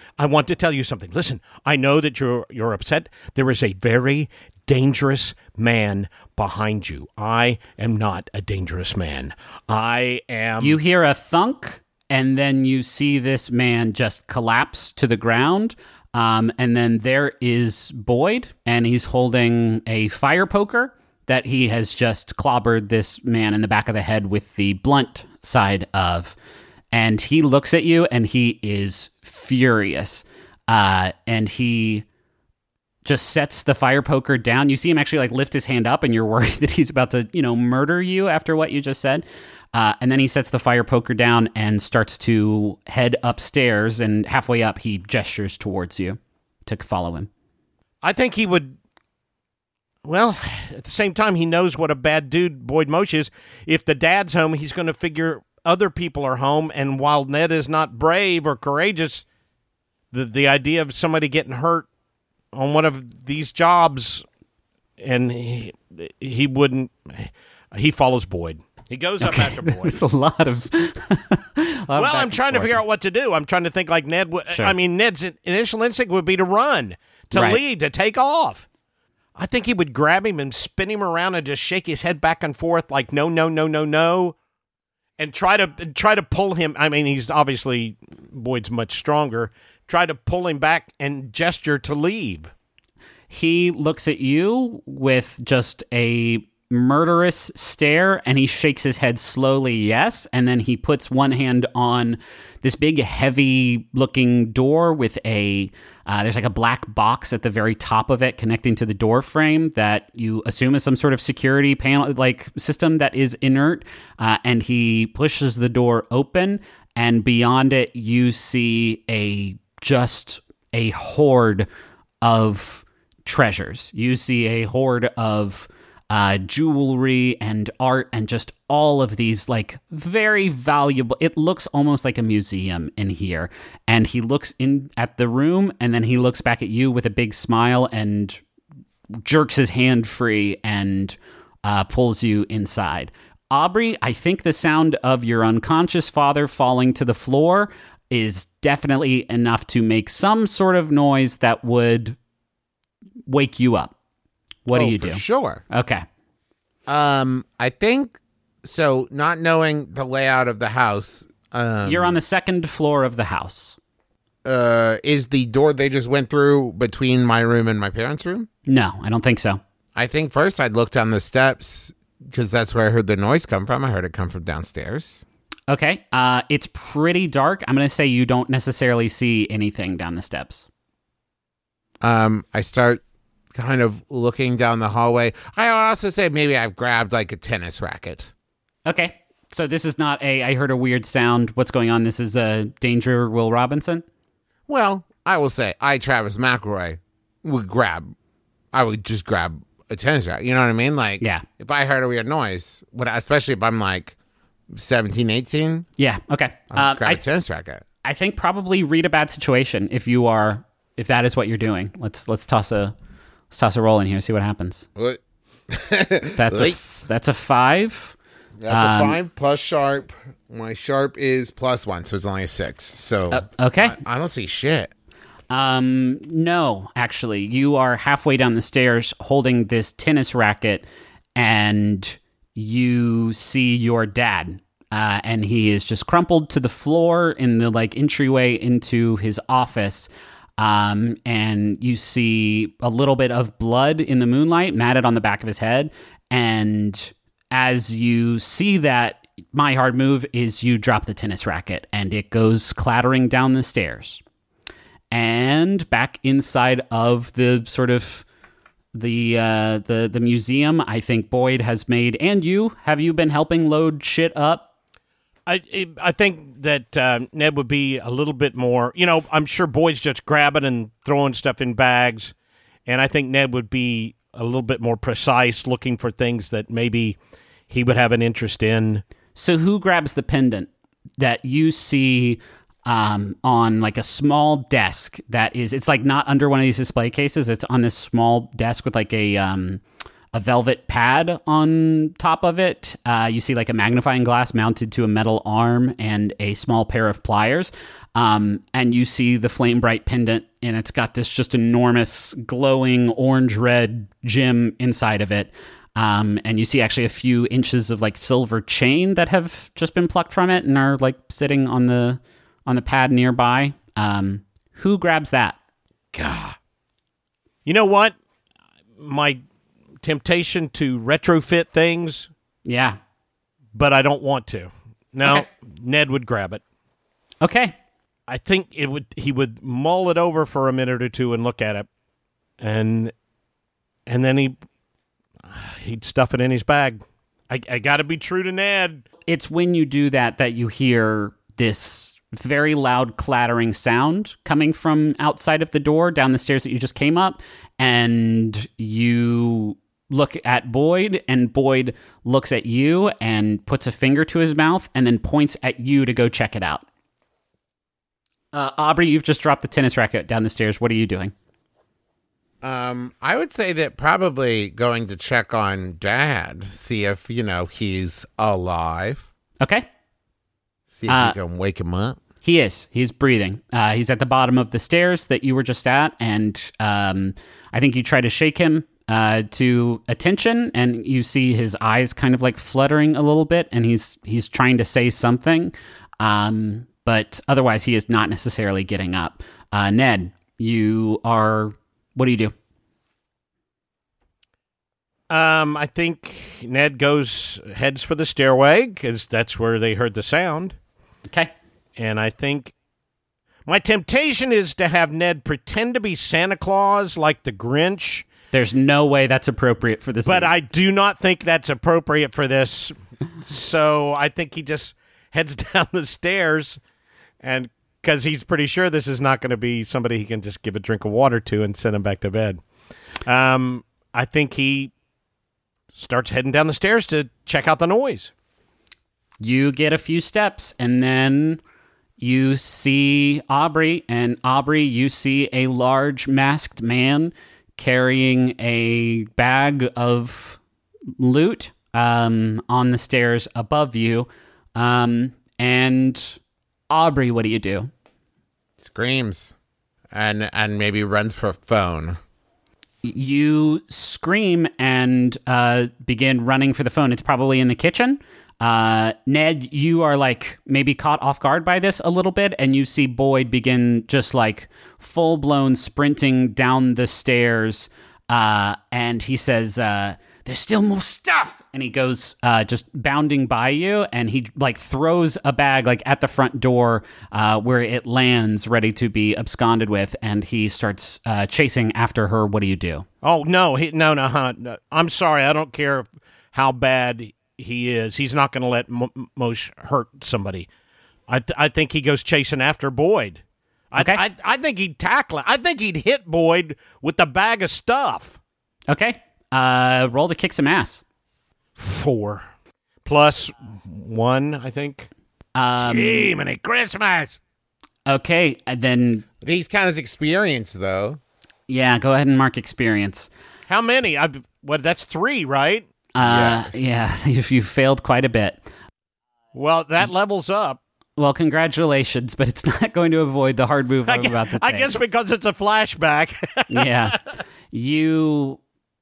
I want to tell you something. Listen, I know that you're you're upset. There is a very dangerous man behind you. I am not a dangerous man. I am. You hear a thunk, and then you see this man just collapse to the ground. Um, and then there is Boyd, and he's holding a fire poker that he has just clobbered this man in the back of the head with the blunt side of. And he looks at you, and he is furious. Uh, and he just sets the fire poker down. You see him actually like lift his hand up, and you're worried that he's about to, you know, murder you after what you just said. Uh, and then he sets the fire poker down and starts to head upstairs. And halfway up, he gestures towards you to follow him. I think he would. Well, at the same time, he knows what a bad dude Boyd Moshe is. If the dad's home, he's going to figure other people are home. And while Ned is not brave or courageous, the the idea of somebody getting hurt on one of these jobs, and he, he wouldn't. He follows Boyd. He goes up after Boyd. It's a lot of. a lot Well, back I'm trying to figure out what to do. I'm trying to think like Ned would. Sure. I mean, Ned's initial instinct would be to run, to Right. lead, to take off. I think he would grab him and spin him around and just shake his head back and forth like no, no, no, no, no, and try to try to pull him. I mean, he's obviously Boyd's much stronger. Try to pull him back and gesture to leave. He looks at you with just a murderous stare and he shakes his head slowly, yes. And then he puts one hand on this big, heavy looking door with a. Uh, there's like a black box at the very top of it connecting to the door frame that you assume is some sort of security panel like system that is inert. Uh, and he pushes the door open, and beyond it, you see a just a horde of treasures. You see a horde of uh, jewelry and art and just all of these like very valuable. It looks almost like a museum in here. And he looks in at the room and then he looks back at you with a big smile and jerks his hand free and uh, pulls you inside. Aubrey, I think the sound of your unconscious father falling to the floor is definitely enough to make some sort of noise that would wake you up. What Oh, do you for do? Sure. Okay. Um, I think so. Not knowing the layout of the house, um, You're on the second floor of the house. uh, is the door they just went through between my room and my parents' room? No, I don't think so. I think first I'd look down the steps because that's where I heard the noise come from. I heard it come from downstairs. Okay. Uh, it's pretty dark. I'm going to say you don't necessarily see anything down the steps. Um, I start kind of looking down the hallway. I also say maybe I've grabbed like a tennis racket. Okay. So this is not a. I heard a weird sound. What's going on? This is a danger. Will Robinson. Well, I will say I, Travis McElroy, would grab. I would just grab a tennis racket. You know what I mean? Like, Yeah. If I heard a weird noise, what, especially if I'm like 17, 18, Yeah. Okay. Um, grab I a tennis racket. I think probably read a bad situation if you are if that is what you're doing. Let's let's toss a let's toss a roll in here. See what happens. What? That's a that's a five. That's Um, a five plus sharp. My sharp is plus one, so it's only a six. So Uh, Okay. I don't see shit. Um, no, actually, you are halfway down the stairs holding this tennis racket, and you see your dad. Uh, and he is just crumpled to the floor in the like entryway into his office. Um, and you see a little bit of blood in the moonlight matted on the back of his head. And as you see that, my hard move is you drop the tennis racket and it goes clattering down the stairs and back inside of the sort of the uh, the the museum. I think Boyd has made, and you have you been helping load shit up? I I think that uh, Ned would be a little bit more. You know, I'm sure Boyd's just grabbing and throwing stuff in bags, and I think Ned would be a little bit more precise, looking for things that maybe he would have an interest in. So who grabs the pendant that you see um, on like a small desk that is? It's like not under one of these display cases. It's on this small desk with like a um, a velvet pad on top of it. Uh, you see like a magnifying glass mounted to a metal arm and a small pair of pliers. Um, and you see the flame bright pendant, and it's got this just enormous glowing orange red gem inside of it. Um, and you see actually a few inches of like silver chain that have just been plucked from it and are like sitting on the on the pad nearby. Um, who grabs that? God. You know what? My temptation to retrofit things, Yeah. but I don't want to. No, Okay. Ned would grab it. Okay. I think it would he would mull it over for a minute or two and look at it, and and then he he'd stuff it in his bag. I, I got to be true to Ned. It's when you do that that you hear this very loud clattering sound coming from outside of the door down the stairs that you just came up and you look at Boyd and Boyd looks at you and puts a finger to his mouth and then points at you to go check it out. Uh, Aubrey, you've just dropped the tennis racket down the stairs. What are you doing? Um, I would say that probably going to check on Dad, see if you know he's alive, Okay. See if Uh, you can wake him up. He is. He's breathing. Uh, he's at the bottom of the stairs that you were just at, and um, I think you try to shake him uh, to attention, and you see his eyes kind of like fluttering a little bit, and he's he's trying to say something, um, but otherwise he is not necessarily getting up. Uh, Ned, you are. What do you do? Um, I think Ned goes heads for the stairway because that's where they heard the sound, Okay. and I think my temptation is to have Ned pretend to be Santa Claus like the Grinch. There's no way that's appropriate for this. But. I do not think that's appropriate for this. so I think he just heads down the stairs and because he's pretty sure this is not going to be somebody he can just give a drink of water to and send him back to bed. Um, I think he starts heading down the stairs to check out the noise. You get a few steps, and then you see Aubrey, and Aubrey, you see a large masked man carrying a bag of loot um, on the stairs above you. Um, and Aubrey, what do you do? Screams. And and maybe runs for a phone. you scream and uh, begin running for the phone. It's probably in the kitchen. Uh, Ned, you are like maybe caught off guard by this a little bit, and you see Boyd begin just like full blown sprinting down the stairs. Uh, and he says, uh, There's still more stuff. And he goes uh, just bounding by you, and he like throws a bag like at the front door uh, where it lands, ready to be absconded with. And he starts uh, chasing after her. What do you do? Oh no, he, no, no, huh, no. I'm sorry. I don't care how bad he is. He's not going to let Mo- Moshe hurt somebody. I, th- I think he goes chasing after Boyd. I, Okay. I, I think he'd tackle it. I think he'd hit Boyd with the bag of stuff. Okay. Uh, roll to kick some ass. Four plus one, I think. Um, Gee, many Christmas. okay. And then, He's kind of experienced though. yeah, go ahead and mark experience. How many? I've what? That's three, right? Uh, yeah, you, you failed quite a bit. Well, that levels up. Well, congratulations, but it's not going to avoid the hard move I I'm guess, about to take. I guess because it's a flashback. yeah. You